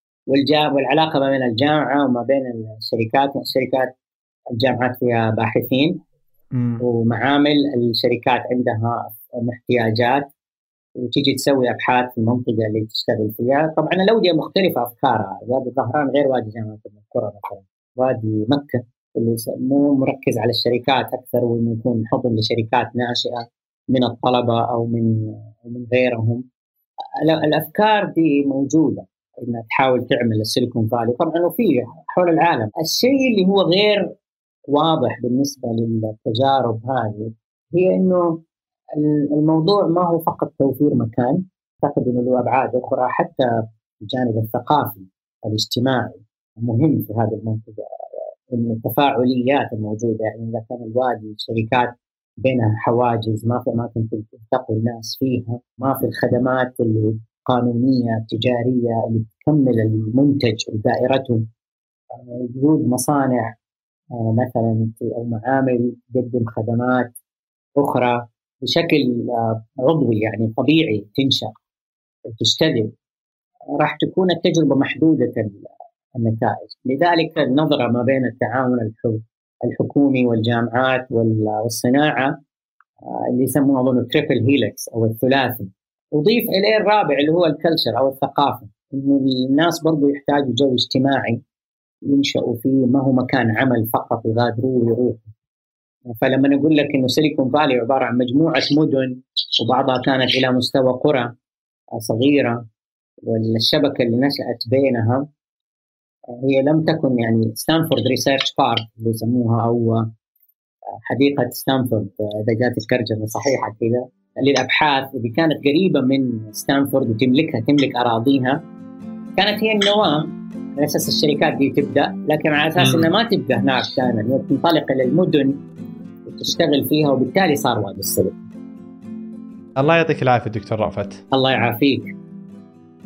والعلاقة ما بين الجامعة وما بين الشركات الشركات الجامعات فيها باحثين. ومعامل الشركات عندها احتياجات وتيجي تسوي أبحاث في المنطقة اللي تشتغل فيها، طبعا الأودية مختلفة أفكارها، وادي الظهران غير وادي جامعة المذكوره مثلا، وادي مكة اللي مو مركز على الشركات أكثر وإنه يكون حضن لشركات ناشئة من الطلبة أو من من غيرهم. الأفكار دي موجودة. إنها تحاول تعمل السيليكون فالي. طبعا وفي حول العالم. الشيء اللي هو غير واضح بالنسبة للتجارب هذه هي إنه الموضوع ما هو فقط توفير مكان أعتقد إنه له ابعاد أخرى حتى الجانب الثقافي الاجتماعي مهم في هذه المنطقة. من التفاعليات الموجودة يعني إذا كان الوادي شركات بينها حواجز ما في أماكن تلتقي الناس فيها ما في الخدمات القانونيه التجاريه اللي تكمل المنتج ودائرته وجود مصانع آه، مثلا أو معامل تقدم خدمات أخرى بشكل آه، عضوي يعني طبيعي تنشأ وتشتغل. راح تكون التجربة محدودة النتائج. لذلك النظرة ما بين التعاون الحكومي والجامعات والصناعة آه، اللي يسموه أظن تريبل هيلكس أو الثلاثي. أضيف إليه الرابع اللي هو الكلتشر أو الثقافة. إنه الناس برضو يحتاجوا جو اجتماعي ينشأوا فيه ما هو مكان عمل فقط يغادروه ويروحوا فلما نقول لك إنه سيليكون فالي عبارة عن مجموعة مدن وبعضها كانت إلى مستوى قرى صغيرة والشبكة اللي نشأت بينها هي لم تكن يعني ستانفورد ريسيرش بارك اللي يسموها أو حديقة ستانفورد إذا جات الترجمة صحيحة كذا للأبحاث اللي كانت قريبة من ستانفورد وتملكها تملك أراضيها كانت هي النواه على أساس الشركات دي تبدأ لكن على أساس إنها ما تبدا هناك دائما تنطلق إلى المدن وتشتغل فيها وبالتالي صار وادي السلم. الله يعطيك العافية دكتور رأفت. الله يعافيك.